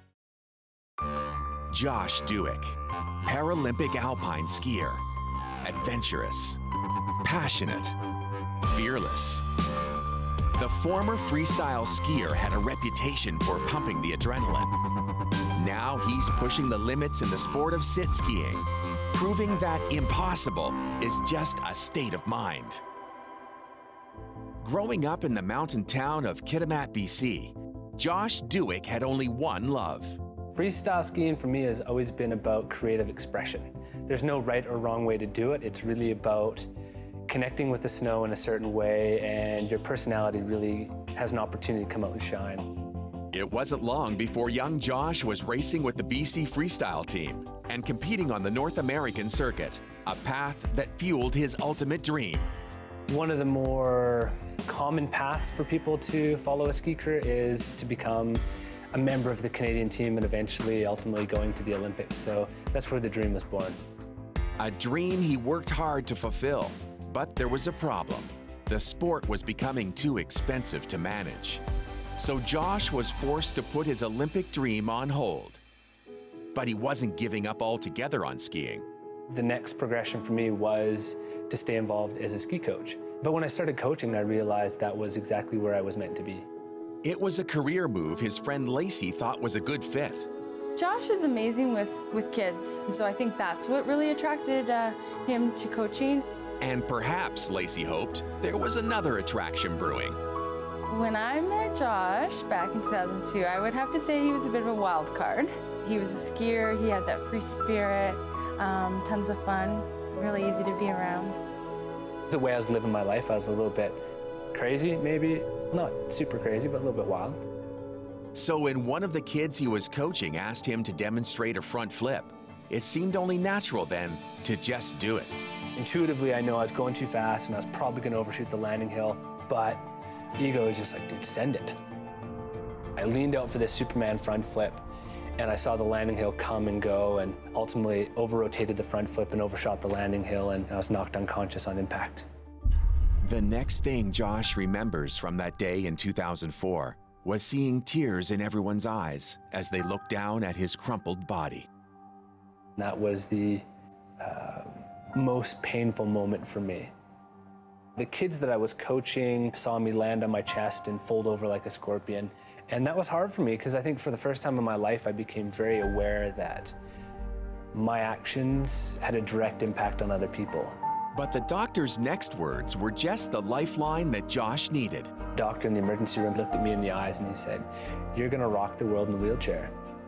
Josh Dueck, Paralympic alpine skier, adventurous, passionate, fearless. The former freestyle skier had a reputation for pumping the adrenaline. Now he's pushing the limits in the sport of sit skiing, proving that impossible is just a state of mind. Growing up in the mountain town of Kitimat, BC, Josh Dueck had only one love. Freestyle skiing for me has always been about creative expression. There's no right or wrong way to do it. It's really about connecting with the snow in a certain way and your personality really has an opportunity to come out and shine. It wasn't long before young Josh was racing with the BC Freestyle team and competing on the North American circuit, a path that fueled his ultimate dream. One of the more common paths for people to follow a ski career is to become a member of the Canadian team and eventually ultimately going to the Olympics. So that's where the dream was born. A dream he worked hard to fulfill, but there was a problem. The sport was becoming too expensive to manage. So Josh was forced to put his Olympic dream on hold. But he wasn't giving up altogether on skiing. The next progression for me was to stay involved as a ski coach. But when I started coaching, I realized that was exactly where I was meant to be. It was a career move his friend Lacey thought was a good fit. Josh is amazing with, with kids, and so I think that's what really attracted uh, him to coaching. And perhaps, Lacey hoped, there was another attraction brewing. When I met Josh back in 2002, I would have to say he was a bit of a wild card. He was a skier, he had that free spirit, um, tons of fun, really easy to be around. The way I was living my life, I was a little bit crazy, maybe. Not super crazy, but a little bit wild. So when one of the kids he was coaching asked him to demonstrate a front flip, it seemed only natural then to just do it. Intuitively, I know I was going too fast and I was probably going to overshoot the landing hill, but ego was just like, dude, send it. I leaned out for this Superman front flip and I saw the landing hill come and go and ultimately over-rotated the front flip and overshot the landing hill and I was knocked unconscious on impact. The next thing Josh remembers from that day in 2004 was seeing tears in everyone's eyes as they looked down at his crumpled body. That was the uh, most painful moment for me. The kids that I was coaching saw me land on my chest and fold over like a scorpion. And that was hard for me because I think for the first time in my life, I became very aware that my actions had a direct impact on other people. But the doctor's next words were just the lifeline that Josh needed. Doctor in the emergency room looked at me in the eyes and he said, You're gonna rock the world in a wheelchair.